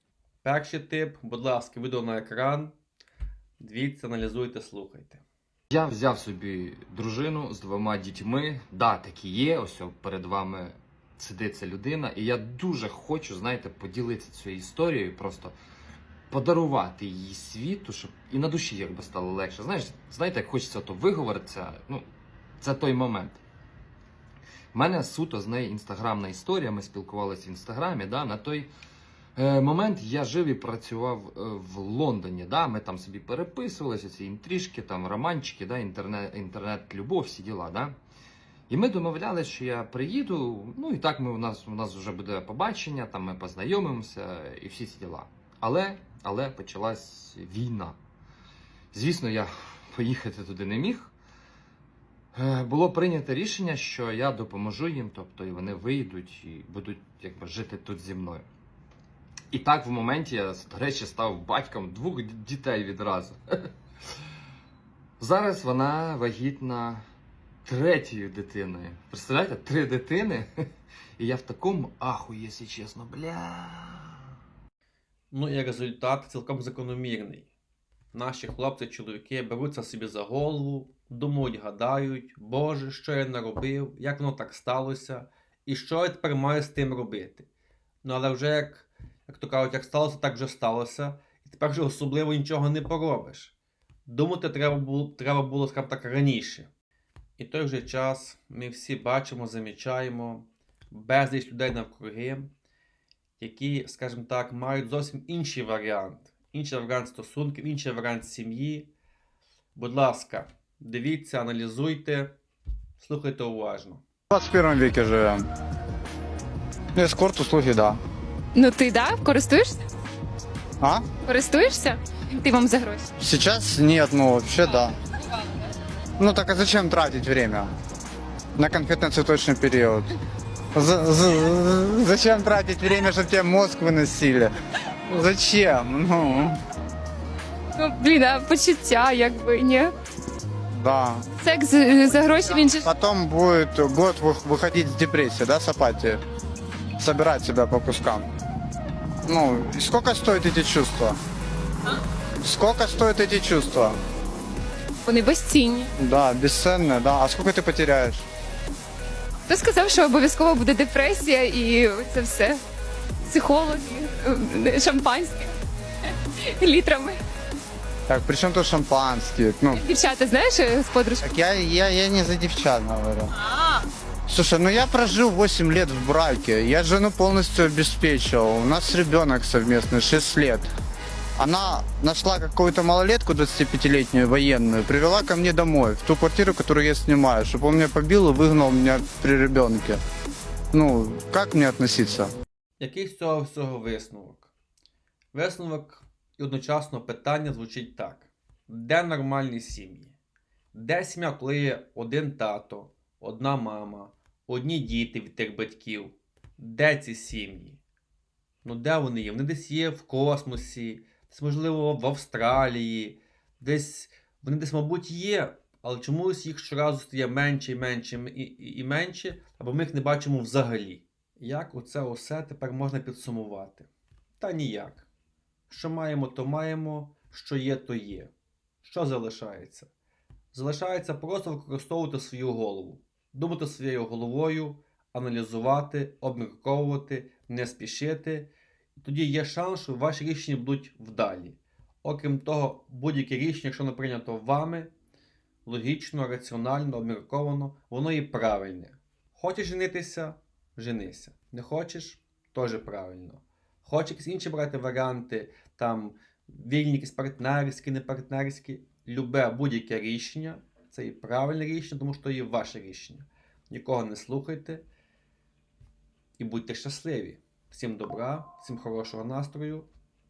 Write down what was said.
перший тип, будь ласка, відео на екран. Дивіться, аналізуйте, слухайте. Я взяв собі дружину з двома дітьми. Да, такі є. Ось перед вами сидить ця людина. І я дуже хочу, знаєте, поділитися цією історією, просто подарувати її світу, щоб і на душі якби стало легше. Знаєш, знаєте, як хочеться то виговоритися. Ну, це той момент. У мене суто з нею інстаграмна історія. Ми спілкувалися в інстаграмі. Да, на той е, момент я жив і працював е, в Лондоні. Да? Ми там собі переписувалися, ці інтрижки, там романчики, да? інтернет, інтернет-любов, всі діла. Да? І ми домовлялися, що я приїду. Ну і так ми, у, нас, у нас вже буде побачення, там ми познайомимося і всі ці діла. Але, але почалась війна. Звісно, я поїхати туди не міг. Е, Було прийнято рішення, що я допоможу їм, тобто і вони вийдуть і будуть якби жити тут зі мною. І так в моменті я, до речі, став батьком двох дітей відразу. Зараз вона вагітна третьою дитиною. Представляєте, три дитини. І я в такому аху, якщо чесно, бля. Ну і результат цілком закономірний. Наші хлопці-чоловіки беруться собі за голову, думають, гадають, Боже, що я наробив, як воно так сталося, і що я тепер маю з тим робити. Ну але вже як, як то кажуть, як сталося, так вже сталося, і тепер вже особливо нічого не поробиш. Думати треба було, треба було, скажімо так, раніше. І той же час ми всі бачимо, замічаємо безліч людей навкруги, які, скажімо так, мають зовсім інший варіант. Інший варіант стосунків, інший варіант сім'ї. Будь ласка, дивіться, аналізуйте, слухайте уважно. В 21 веке живем. Эскорт услуги, да. Ну ти да, користуєшся? А? Користуєшся? Ти вам за гроші. Сейчас нет, ну вообще да. Ну так а зачем тратить время на конфетно-цветочный период? Зачем тратить время, чтобы тебе мозг выносили? Зачем? Ну, Ну, блін, а почуття, якби ні. да. Секс е, за гроші він же Потом будет год выходить с депрессии, да, с апатии. Собирать себя по кускам. Ну, сколько стоят эти чувства? Сколько стоят эти чувства? Вони безцінні. Да, бесценно, да. А сколько ты потеряешь? Хто сказав, що обов'язково буде депресія і це все. Психологи, е, шампанське літрами. Так, причем тут шампанские? Ну, Дівчата, знаєш, е, з подружкою? так я, я, я не за девчат говорю. Слушай, ну я прожил 8 лет в браке, я жену полностью обеспечивал, у нас ребенок совместный, 6 лет. Она нашла какую-то малолетку 25-летнюю военную, привела ко мне домой, в ту квартиру, которую я снимаю, чтобы он меня побил и выгнал меня при ребенке. Ну, как мне относиться? Який з цього всього висновок? Висновок і одночасно питання звучить так: де нормальні сім'ї? Де сім'я, коли є один тато, одна мама, одні діти від тих батьків? Де ці сім'ї? Ну, де вони є? Вони десь є в космосі, десь, можливо, в Австралії, десь вони десь, мабуть, є, але чомусь їх щоразу стає менше і менше і, і, і менше, або ми їх не бачимо взагалі. Як оце усе тепер можна підсумувати? Та ніяк. Що маємо, то маємо, що є, то є. Що залишається? Залишається просто використовувати свою голову, думати своєю головою, аналізувати, обмірковувати, не спішити. Тоді є шанс, що ваші рішення будуть вдалі. Окрім того, будь-яке рішення, якщо не прийнято вами, логічно, раціонально, обмірковано, воно і правильне. Хочеш женитися? Женися. Не хочеш? Теж правильно. Хочеш якісь інші брати варіанти, там вільні якісь партнерські, не партнерські. Любе будь-яке рішення це і правильне рішення, тому що є ваше рішення. Нікого не слухайте і будьте щасливі. Всім добра, всім хорошого настрою.